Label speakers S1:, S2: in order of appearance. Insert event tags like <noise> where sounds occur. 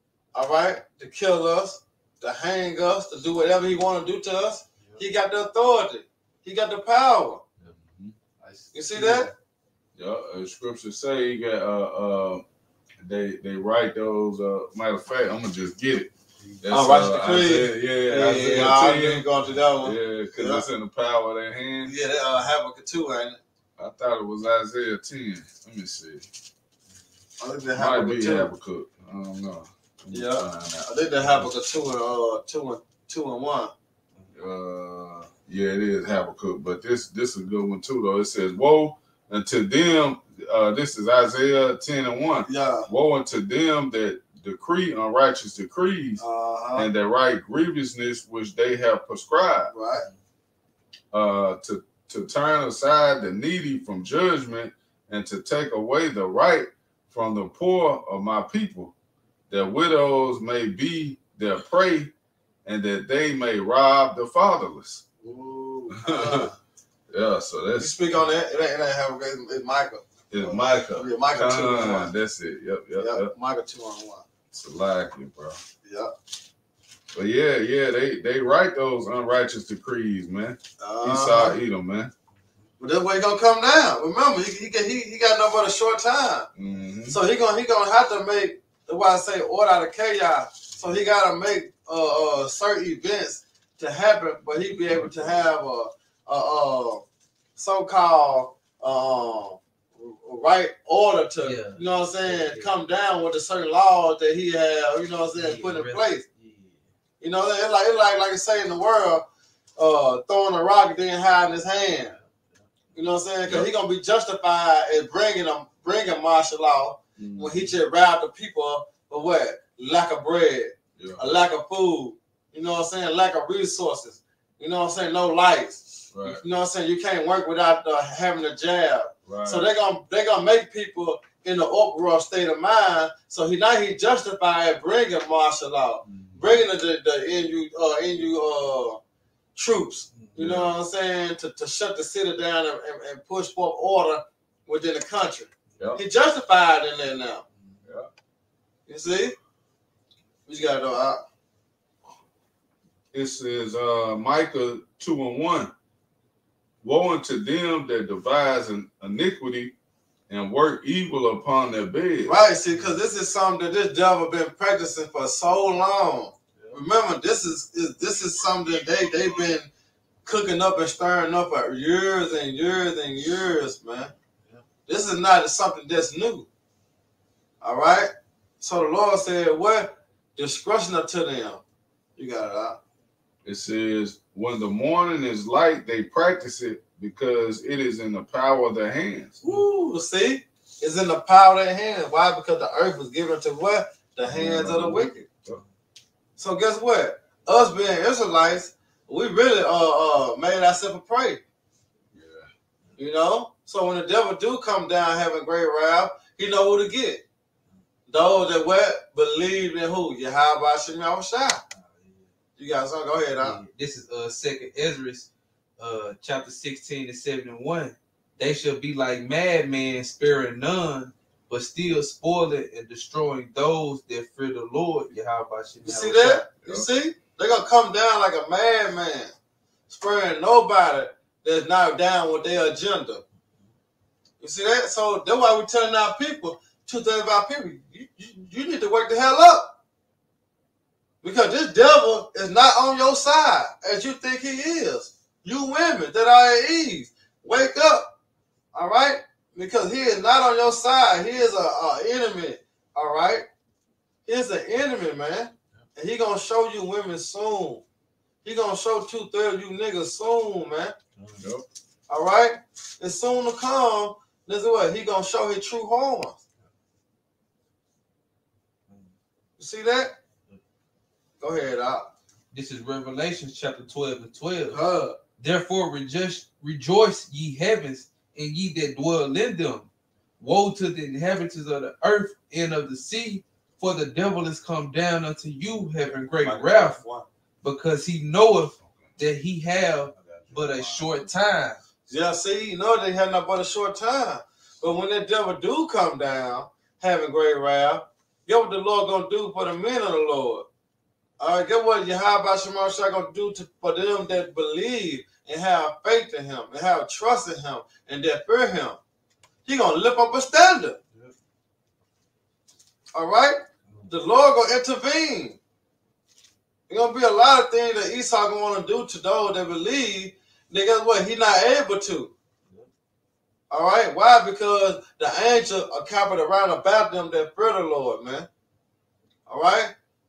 S1: All right, to kill us, to hang us, to do whatever he want to do to us. He got the authority. He got the power. You see that?
S2: Yeah, uh, scripture say you got uh uh they they write those uh matter of fact, I'm gonna just get it. That's,
S1: Oh, righteous
S2: uh,
S1: decree.
S2: Isaiah- yeah,
S1: Yeah,
S2: Isaiah
S1: yeah, I didn't go to that one.
S2: Yeah, because
S1: Yeah.
S2: it's in the power of their hands.
S1: Yeah, that uh, Habakkuk too, ain't it?
S2: I thought it was Isaiah 10. Let me see.
S1: I think that
S2: Might be. Habakkuk. I don't know.
S1: Yeah. I think that Habakkuk two and uh two and two and one.
S2: Uh, yeah, it is Habakkuk, but this this is a good one too. Though it says, "Woe unto them." Uh, this is Isaiah ten and one.
S1: Yeah.
S2: Woe unto them that decree unrighteous decrees
S1: Uh huh.
S2: and that right grievousness which they have prescribed.
S1: Right.
S2: Uh, to to turn aside the needy from judgment and to take away the right from the poor of my people, that widows may be their prey, and that they may rob the fatherless.
S1: Ooh. <laughs> Uh,
S2: Yeah, so
S1: you
S2: that's
S1: speak on that. It ain't, it ain't Habakkuk. It's, it's Michael.
S2: it's Micah.
S1: Yeah, Michael two one.
S2: that's it. Yep, yep,
S1: Yep.
S2: yep.
S1: Michael two on one.
S2: It's likely, bro.
S1: Yep.
S2: But yeah, yeah, they they write those unrighteous decrees, man.
S1: Uh,
S2: Esau, Edom, man.
S1: but that's where he gonna come down. Remember, he he, got- he, he got no but a short time.
S2: hmm
S1: So he gonna he gonna have to make that's why I say order out of chaos. So he gotta make uh, uh certain events to happen, but he be able to have a a, a so called um right order to
S3: Yeah.
S1: you know what I'm saying
S3: Yeah.
S1: come down with the certain laws that he have you know what I'm saying put in place. You know it's like it's like like I say in the world uh throwing a rock and then hiding his hand. You know what I'm saying? Because he gonna be justified in bringing them bringing martial law when he just robbed the people for what? Lack of bread,
S2: Yeah,
S1: a lack of food. You know what I'm saying? Lack of resources. You know what I'm saying? No lights.
S2: right,
S1: You know what I'm saying? You can't work without uh, having a job.
S2: Right.
S1: So they're gonna they're gonna make people in the uproar state of mind. So he now he justified bringing martial law, bringing the the, the NU uh, NU uh, troops. You know what I'm saying? To, to shut the city down and, and, and push forth order within the country.
S2: Yep.
S1: He justified in there now.
S2: Yeah.
S1: You see? We just gotta know. Uh,
S2: it says uh Micah two and one. Woe unto them that devise an iniquity and work evil upon their bed.
S1: right, see, because this is something that this devil been practicing for so long. Remember, this is, is this is something they they've been cooking up and stirring up for years and years and years, man.
S3: Yeah.
S1: This is not something that's new. All right. So the Lord said, "What discretion unto them?" You got it out.
S2: It says, when the morning is light, they practice it because it is in the power of their hands.
S1: Woo, see, it's in the power of their hands. Why? Because the earth was given to what? The hands of the wicked. So guess what? Us being Israelites, we really uh uh made ourselves a prey.
S2: Yeah.
S1: You know? So when the devil do come down having great wrath, he know who to get. Those that what believe in who? Yahweh Shem Yahushua. You got something? Go ahead.
S3: Yeah, This is uh second Ezra, uh chapter 16 to 71. They shall be like madmen, sparing none, but still spoiling and destroying those that fear the Lord. Yahweh
S1: You see that? You see? They're gonna come down like a madman, sparing nobody that's not down with their agenda. You see that? So that's why we're telling our people, two thirds of our people, you, you, you need to wake the hell up. Because this devil is not on your side as you think he is. You women that are at ease, wake up. All right? Because he is not on your side. He is a, a enemy. All right? He is an enemy, man. And he gonna show you women soon. He gonna show two thirds of you niggas soon, man. All right? It's soon to come. This is what he gonna show his true horns. You see that? Go ahead, out.
S3: This is Revelation chapter 12 and 12.
S1: Uh,
S3: Therefore rejoice, rejoice ye heavens, and ye that dwell in them. Woe to the inhabitants of the earth and of the sea, for the devil is come down unto you, having great wrath, because he knoweth that he have but a short time.
S1: Yeah, see, you know they have not but a short time. But when that devil do come down, having great wrath, you know what the Lord gonna do for the men of the Lord. All right, get what Yahweh Shemar gonna do to, for them that believe and have faith in him and have trust in him and that fear him. He gonna lift up a standard.
S2: Yep.
S1: All right? The Lord gonna intervene. There's gonna be a lot of things that Esau gonna want to do to those that believe. Then guess what? He not able to. All right. Why? Because the angel are camping around about them that fear the Lord, man. All right.